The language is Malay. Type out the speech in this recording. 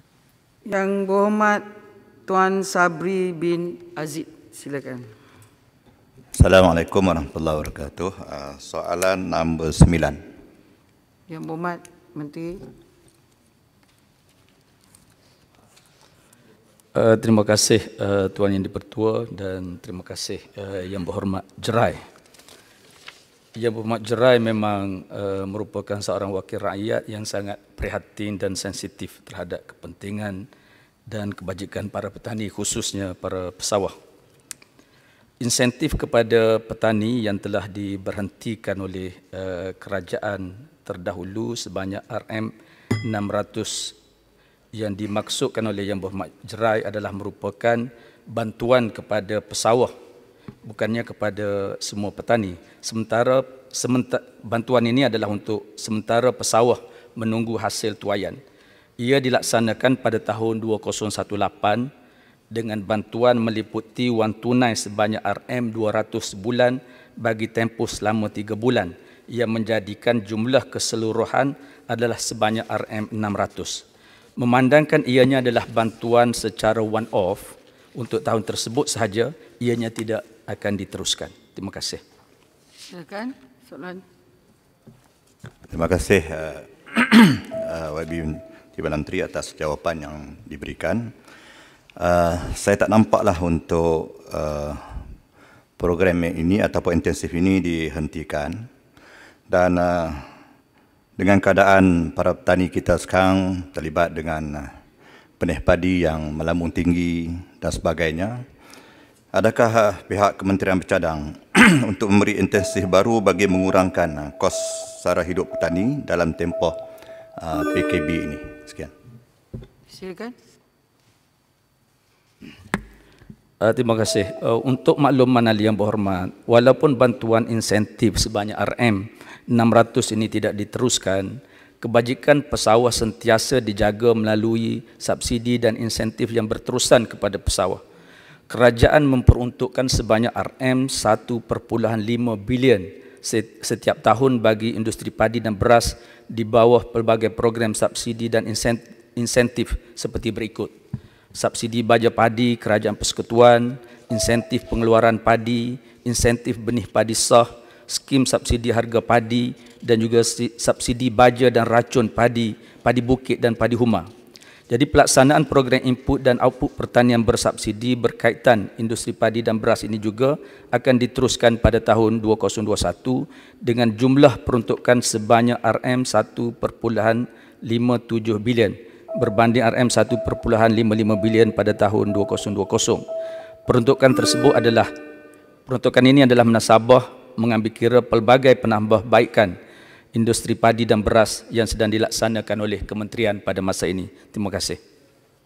Yang berhormat Tuan Sabri bin Aziz, silakan. Assalamualaikum warahmatullahi wabarakatuh. Uh, soalan nombor sembilan. Yang berhormat Menteri. Uh, terima kasih uh, Tuan Yang Dipertua dan terima kasih uh, Yang Berhormat Jerai. Yang Berhormat Jerai memang uh, merupakan seorang wakil rakyat yang sangat prihatin dan sensitif terhadap kepentingan dan kebajikan para petani khususnya para pesawah. Insentif kepada petani yang telah diberhentikan oleh uh, kerajaan terdahulu sebanyak RM 600 yang dimaksudkan oleh Yang Berhormat Jerai adalah merupakan bantuan kepada pesawah bukannya kepada semua petani. Sementara, sementara bantuan ini adalah untuk sementara pesawah menunggu hasil tuayan. Ia dilaksanakan pada tahun 2018 dengan bantuan meliputi wang tunai sebanyak RM200 sebulan bagi tempoh selama 3 bulan yang menjadikan jumlah keseluruhan adalah sebanyak RM600 memandangkan ianya adalah bantuan secara one off untuk tahun tersebut sahaja ianya tidak akan diteruskan terima kasih Silakan soalan. Terima kasih uh, uh, YB Timbalan Menteri atas jawapan yang diberikan. Uh, saya tak nampaklah untuk uh, program ini ataupun intensif ini dihentikan dan uh, dengan keadaan para petani kita sekarang terlibat dengan uh, benih padi yang melambung tinggi dan sebagainya, adakah uh, pihak Kementerian Bercadang untuk memberi intensif baru bagi mengurangkan uh, kos sara hidup petani dalam tempoh PKB ini? Sekian. Silakan. Uh, terima kasih. Uh, untuk makluman ahli yang berhormat, walaupun bantuan insentif sebanyak RM 600 ini tidak diteruskan, kebajikan pesawah sentiasa dijaga melalui subsidi dan insentif yang berterusan kepada pesawah. Kerajaan memperuntukkan sebanyak RM 1.5 bilion setiap tahun bagi industri padi dan beras di bawah pelbagai program subsidi dan insentif seperti berikut. Subsidi baja padi kerajaan persekutuan, insentif pengeluaran padi, insentif benih padi sah, skim subsidi harga padi dan juga subsidi baja dan racun padi, padi bukit dan padi huma. Jadi pelaksanaan program input dan output pertanian bersubsidi berkaitan industri padi dan beras ini juga akan diteruskan pada tahun 2021 dengan jumlah peruntukan sebanyak RM1.57 bilion berbanding RM1.55 bilion pada tahun 2020. Peruntukan tersebut adalah peruntukan ini adalah menasabah mengambil kira pelbagai penambahbaikan industri padi dan beras yang sedang dilaksanakan oleh kementerian pada masa ini. Terima kasih.